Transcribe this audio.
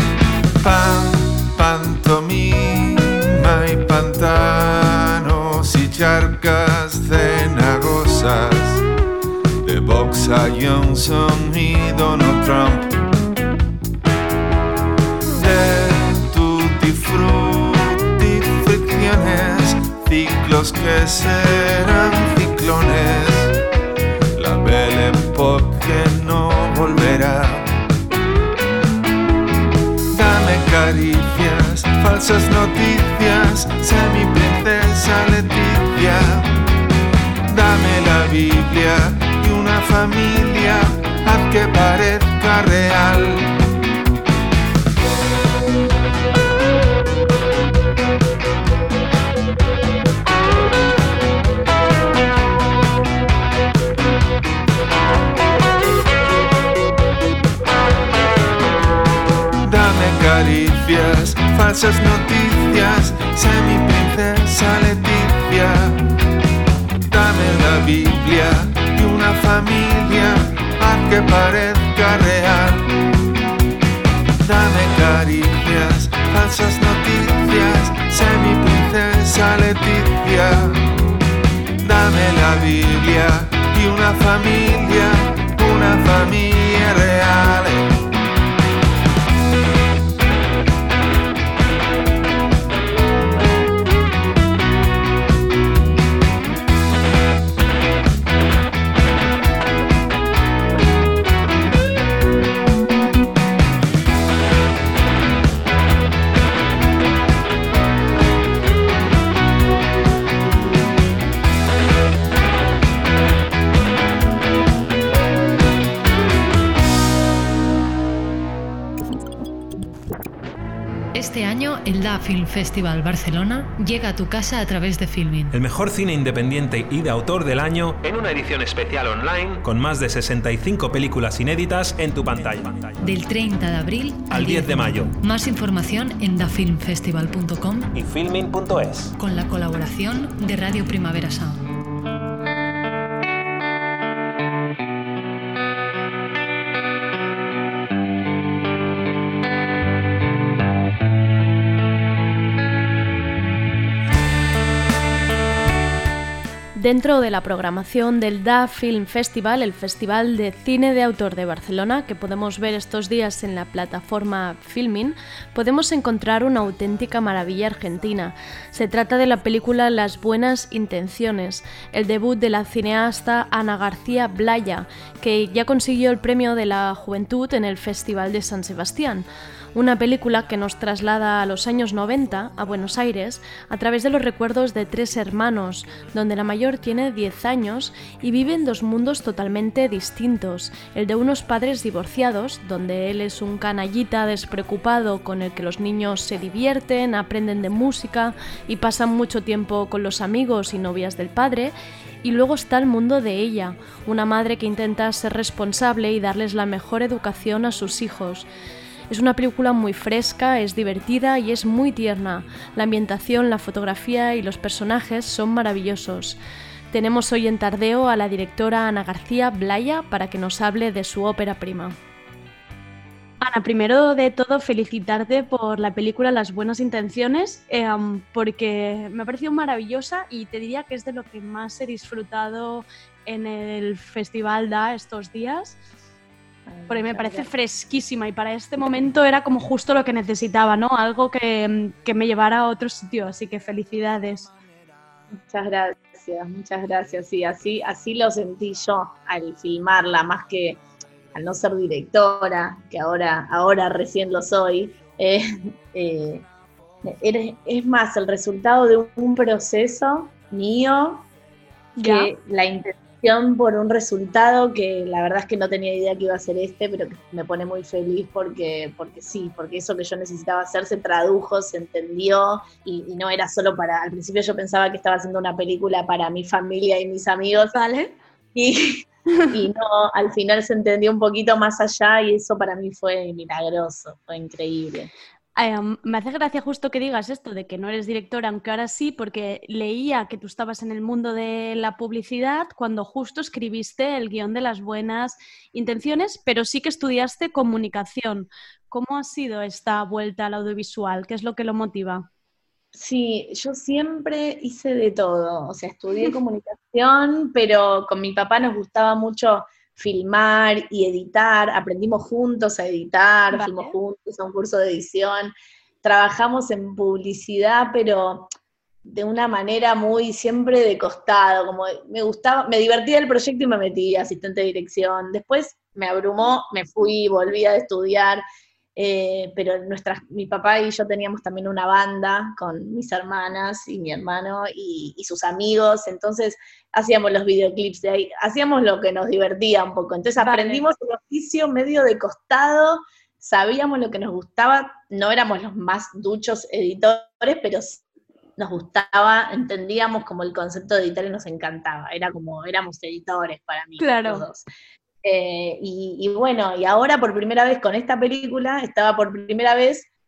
Pan pantomima y pantanos y charcas cenagosas de Boxa Johnson y Donald Trump. De tutti frutti fricciones, ciclos que serán ciclones, la Belle Époque que no volverá. Caricias, falsas noticias, semi princesa Leticia. Dame la Biblia y una familia, haz que parezca real. Falsas noticias, semi princesa Leticia. Dame la Biblia y una familia, a que parezca real. Dame caricias, falsas noticias, semi princesa Leticia. Dame la Biblia y una familia, una familia real. Film Festival Barcelona llega a tu casa a través de Filmin. El mejor cine independiente y de autor del año en una edición especial online con más de 65 películas inéditas en tu pantalla. Del 30 de abril al 10 de mayo. Más información en dafilmfestival.com y filmin.es. Con la colaboración de Radio Primavera Sound. Dentro de la programación del Da Film Festival, el Festival de Cine de Autor de Barcelona, que podemos ver estos días en la plataforma Filmin, podemos encontrar una auténtica maravilla argentina. Se trata de la película Las Buenas Intenciones, el debut de la cineasta Ana García Blaya, que ya consiguió el premio de la Juventud en el Festival de San Sebastián una película que nos traslada a los años 90, a Buenos Aires, a través de los recuerdos de tres hermanos, donde la mayor tiene 10 años y vive en dos mundos totalmente distintos, el de unos padres divorciados, donde él es un canallita despreocupado con el que los niños se divierten, aprenden de música y pasan mucho tiempo con los amigos y novias del padre, y luego está el mundo de ella, una madre que intenta ser responsable y darles la mejor educación a sus hijos. Es una película muy fresca, es divertida y es muy tierna. La ambientación, la fotografía y los personajes son maravillosos. Tenemos hoy en Tardeo a la directora Ana García Blaya para que nos hable de su ópera prima. Ana, primero de todo felicitarte por la película Las Buenas Intenciones, em, porque me ha parecido maravillosa y te diría que es de lo que más he disfrutado en el Festival DA estos días porque me parece fresquísima y para este momento era como justo lo que necesitaba, ¿no? Algo que, que, me llevara a otro sitio, así que felicidades. Muchas gracias, muchas gracias. Sí, así, así lo sentí yo al filmarla, más que al no ser directora, que ahora, ahora recién lo soy. Eh, eh, es más el resultado de un proceso mío que la intención por un resultado que la verdad es que no tenía idea que iba a ser este, pero que me pone muy feliz porque, porque sí, porque eso que yo necesitaba hacer se tradujo, se entendió y, no era solo para, al principio yo pensaba que estaba haciendo una película para mi familia y mis amigos, ¿vale? Y, y no, al final se entendió un poquito más allá y eso para mí fue milagroso, fue increíble me hace gracia justo que digas esto de que no eres directora, aunque ahora sí, porque leía que tú estabas en el mundo de la publicidad cuando justo escribiste el guion de las buenas intenciones, pero sí que estudiaste comunicación. ¿Cómo ha sido esta vuelta al audiovisual? ¿Qué es lo que lo motiva? Sí, yo siempre hice de todo, o sea, estudié comunicación, pero con mi papá nos gustaba mucho filmar y editar, aprendimos juntos a editar, fuimos juntos a un curso de edición, trabajamos en publicidad, pero de una manera muy siempre de costado, como me gustaba, me divertía el proyecto y me metí asistente de dirección. Después me abrumó, me fui, volví a estudiar eh, pero nuestras, mi papá y yo teníamos también una banda con mis hermanas y mi hermano y, sus amigos, entonces hacíamos los videoclips de ahí, hacíamos lo que nos divertía un poco, entonces aprendimos el oficio medio de costado, sabíamos lo que nos gustaba, no éramos los más duchos editores, pero nos gustaba, entendíamos como el concepto de editar y nos encantaba, era como, éramos editores para mí. Claro. Los eh, y, bueno, y ahora por primera vez con esta película, estaba por primera vez